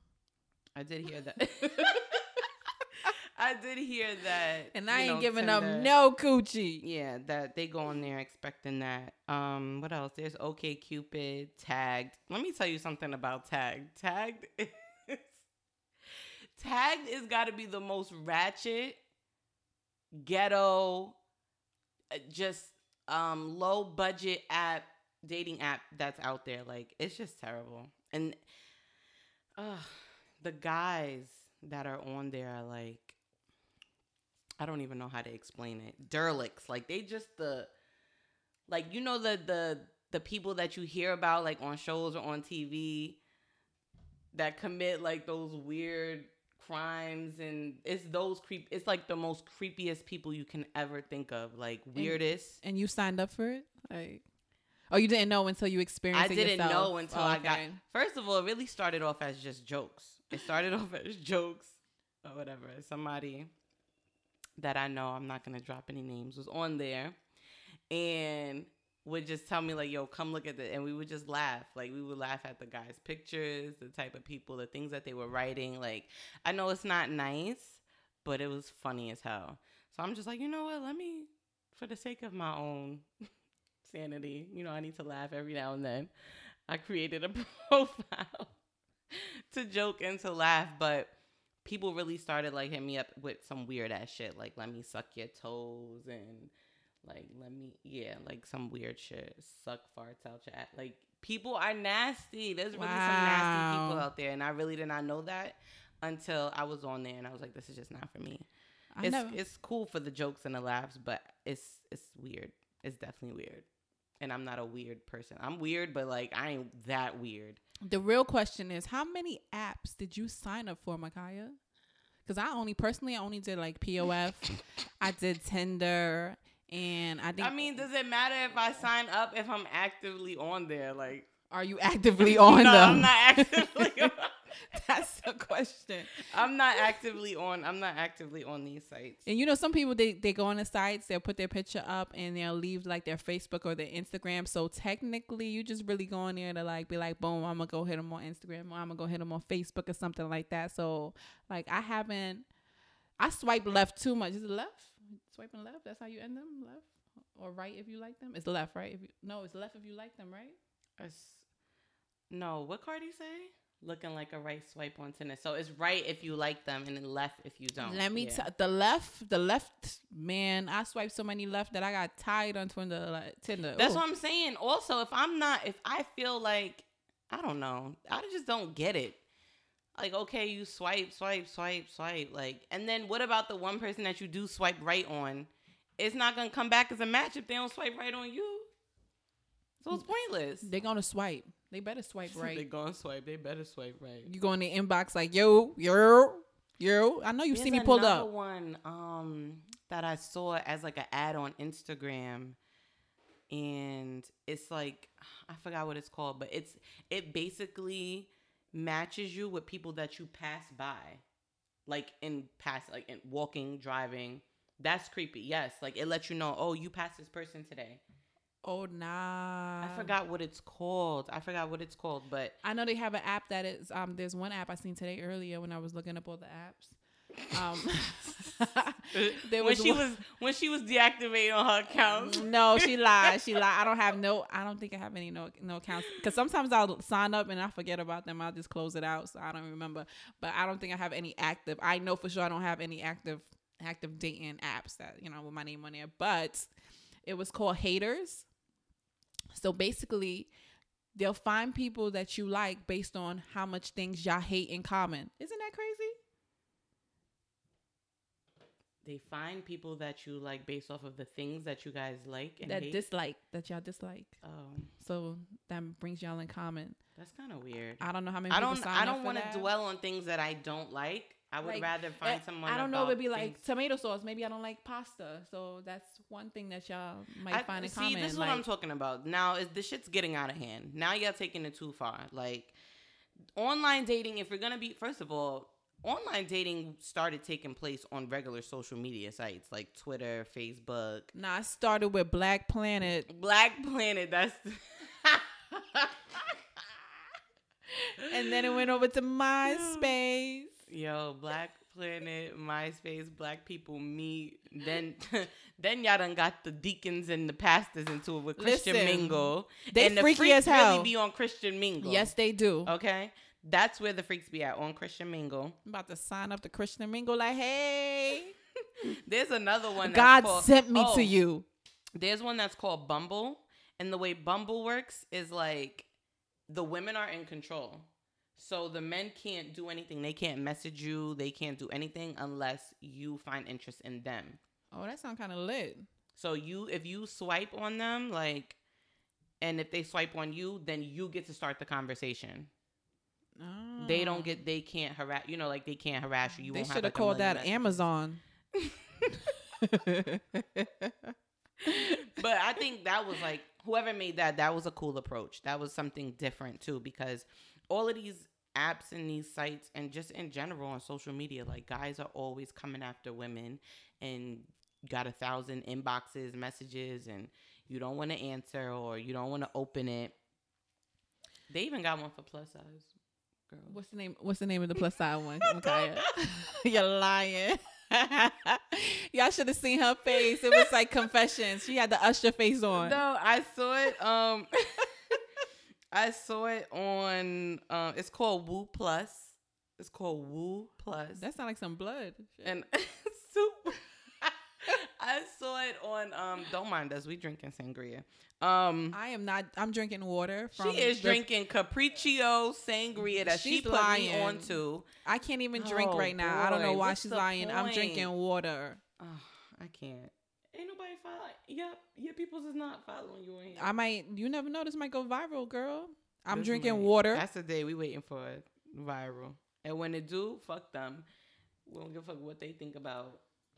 I did hear that. I did hear that. And I ain't know, giving up no coochie. Yeah, that they go in there expecting that. Um, what else? There's OK Cupid, Tagged. Let me tell you something about Tagged. Tagged is Tagged is got to be the most ratchet, ghetto, just um low budget app dating app that's out there. Like it's just terrible. And uh, the guys that are on there are like I don't even know how to explain it. Derlicks, like they just the like you know the the the people that you hear about like on shows or on TV that commit like those weird crimes and it's those creep it's like the most creepiest people you can ever think of like weirdest And you signed up for it? Like Oh, you didn't know until you experienced I it I didn't yourself. know until I got Okay. First of all, it really started off as just jokes. It started off as jokes or whatever. Somebody that I know, I'm not gonna drop any names, was on there and would just tell me like, "Yo, come look at it," and we would just laugh. Like we would laugh at the guys' pictures, the type of people, the things that they were writing. Like I know it's not nice, but it was funny as hell. So I'm just like, you know what? Let me, for the sake of my own sanity, you know, I need to laugh every now and then. I created a profile to joke and to laugh, but people really started like hitting me up with some weird ass shit, like let me suck your toes and like let me yeah, like some weird shit. Suck farts out your ass. Like people are nasty. There's really some nasty people out there, and I really did not know that until I was on there, and I was like, this is just not for me. I It's never, it's cool for the jokes and the laughs, but it's it's weird. It's definitely weird. And I'm not a weird person. I'm weird, but like I ain't that weird. the real question is how many apps did you sign up for, Makaya? Because I only personally I only did like POF, I did Tinder, and I think I mean, does it matter if I sign up if I'm actively on there? Like are you actively on no, them? I'm not actively on. That's the question. I'm not actively on. I'm not actively on these sites. And you know, some people they, they go on the sites, they'll put their picture up and they'll leave like their Facebook or their Instagram. So technically, you just really go in there to like be like, boom, I'm gonna go hit them on Instagram or I'm gonna go hit them on Facebook or something like that. So like, I haven't, I swipe left too much. Is it left? Swiping left? That's how you end them? Left or right if you like them? It's left, right? If you no, it's left if you like them, right? It's- no, what Cardi say? looking like a right swipe on Tinder. So it's right if you like them and then left if you don't. Let me Yeah. tell the left, the left man. I swiped so many left that I got tired on Tinder. Like, Tinder. That's Ooh. what I'm saying. Also, if I'm not, if I feel like, I don't know, I just don't get it. Like, okay, you swipe, swipe, swipe, swipe. Like, and then what about the one person that you do swipe right on? It's not gonna come back as a match if they don't swipe right on you. So it's pointless. They're gonna swipe. They better swipe right. They gonna swipe. They better swipe right. you go in the inbox like yo, yo, yo. I know you see me pulled another up. one um that I saw as like an ad on Instagram, and it's like I forgot what it's called, but it's it basically matches you with people that you pass by, like in pass like in walking, driving. That's creepy. Yes, like it lets you know. Oh, you passed this person today. Oh nah. I forgot what it's called. I forgot what it's called, but I know they have an app that is um there's one app I seen today earlier when I was looking up all the apps. Um when was she one- was when she was deactivating on her accounts. No, she lied. She lied. I don't have no. I don't think I have any no no accounts because sometimes I'll sign up and I forget about them. I'll just close it out, so I don't remember. But I don't think I have any active. I know for sure I don't have any active active dating apps that you know with my name on there. But it was called Haters. So basically, they'll find people that you like based on how much things y'all hate in common. Isn't that crazy? They find people that you like based off of the things that you guys like and that hate. dislike that y'all dislike. oh, So that brings y'all in common. that's kind of weird. I don't know how many. I don't. I don't want to dwell on things that I don't like. I would Like, rather find eh, someone. I don't know. It'd be like things- tomato sauce. Maybe I don't like pasta, so that's one thing that y'all might I, find in see, common. this is like, what I'm talking about. Now is the shit's getting out of hand. Now y'all taking it too far. Like online dating. If you're gonna be, first of all, online dating started taking place on regular social media sites like Twitter, Facebook, Nah, I started with Black Planet, Black Planet. That's and then it went over to MySpace. Yo, Black Planet, MySpace, Black People Meet. Then, then y'all done got the deacons and the pastors into it with Christian Listen, Mingle. they and the freaky freaks as hell. Really be on Christian Mingle. Yes, they do. Okay, that's where the freaks be at on Christian Mingle. I'm about to sign up to Christian Mingle. Like, hey, There's another one. God called- sent me oh, to you. There's one that's called Bumble, and the way Bumble works is like the women are in control. So the men can't do anything. They can't message you. They can't do anything unless you find interest in them. Oh, that sounds kind of lit. So you, if you swipe on them, like, and if they swipe on you, then you get to start the conversation. They don't Oh. get, they can't harass, you know, like they can't harass you. You They should have have like, called that messages. Amazon. but I think that was like whoever made that, that was a cool approach. That was something different too, because all of these apps and these sites and just in general on social media, like guys are always coming after women and got a thousand inboxes, messages, and you don't want to answer or you don't want to open it. They even got one for plus size girls. What's the name? What's the name of the plus side one, Micaiah? You're lying. Y'all should have seen her face. It was like confessions. She had the Usher face on. No, I saw it. Um, I saw it on. Um, it's called Woo Plus. It's called Woo Plus. That sounds like some blood. and soup. I saw it on. Um, don't mind us. We drinking sangria. Um, I am not. I'm drinking water she is the- drinking Capriccio sangria that she She's put lying. me onto. I can't even drink Oh, right now. I don't know why she's lying. I'm drinking water. Oh, I can't. Ain't nobody following. Yep, your people's is not following you here. I might. You never know. This might go viral, girl. I'm This drinking might- water. That's the day we waiting for it viral. And when it do, fuck them. We don't give a fuck what they think about.